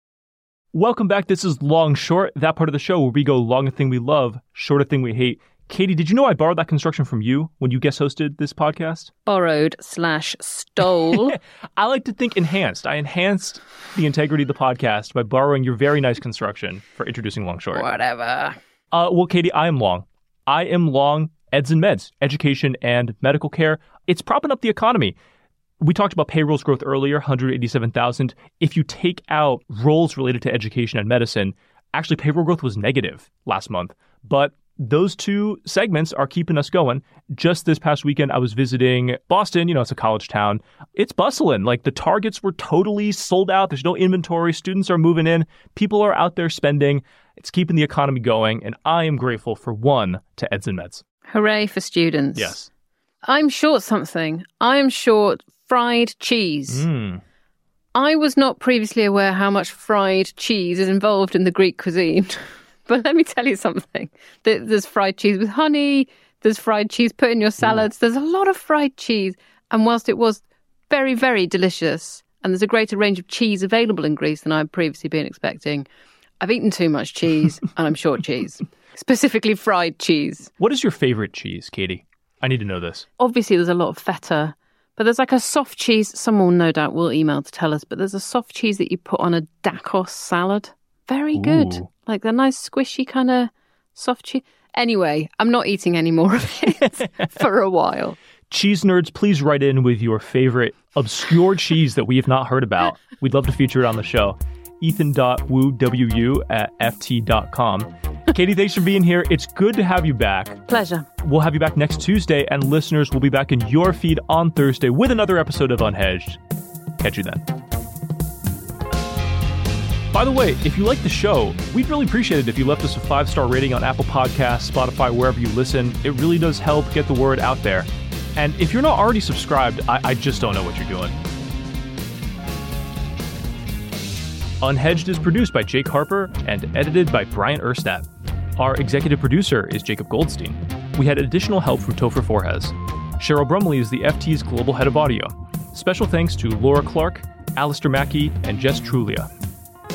Welcome back. This is Long Short, that part of the show where we go long a thing we love, short a thing we hate. Katie, did you know I borrowed that construction from you when you guest hosted this podcast? Borrowed slash stole. I like to think enhanced. I enhanced the integrity of the podcast by borrowing your very nice construction for introducing Long Short. Whatever. Uh, well, Katie, I am long. I am long eds and meds, education and medical care. It's propping up the economy. We talked about payrolls growth earlier, 187,000. If you take out roles related to education and medicine, actually payroll growth was negative last month. But those two segments are keeping us going. Just this past weekend, I was visiting Boston. You know, it's a college town. It's bustling. Like the targets were totally sold out. There's no inventory. Students are moving in. People are out there spending. It's keeping the economy going. And I am grateful for one to Eds and Meds. Hooray for students. Yes. I'm short something. I am short fried cheese. Mm. I was not previously aware how much fried cheese is involved in the Greek cuisine. but let me tell you something. There's fried cheese with honey, there's fried cheese put in your hmm. salads, there's a lot of fried cheese. And whilst it was very, very delicious, and there's a greater range of cheese available in Greece than I'd previously been expecting, I've eaten too much cheese and I'm short cheese, specifically fried cheese. What is your favorite cheese, Katie? I need to know this. obviously there's a lot of feta, but there's like a soft cheese. Someone no doubt will email to tell us, but there's a soft cheese that you put on a Dakos salad. Very good. Like the nice squishy kind of soft cheese. Anyway, I'm not eating any more of it for a while. Cheese nerds, please write in with your favorite obscure cheese that we have not heard about. We'd love to feature it on the show. Ethan.woowu at ft.com. Katie, thanks for being here. It's good to have you back. Pleasure. We'll have you back next Tuesday, and listeners will be back in your feed on Thursday with another episode of Unhedged. Catch you then. By the way, if you like the show, we'd really appreciate it if you left us a five star rating on Apple Podcasts, Spotify, wherever you listen. It really does help get the word out there. And if you're not already subscribed, I, I just don't know what you're doing. Unhedged is produced by Jake Harper and edited by Brian Erstadt. Our executive producer is Jacob Goldstein. We had additional help from Topher Forhecz. Cheryl Brumley is the FT's global head of audio. Special thanks to Laura Clark, Alastair Mackie, and Jess Trulia.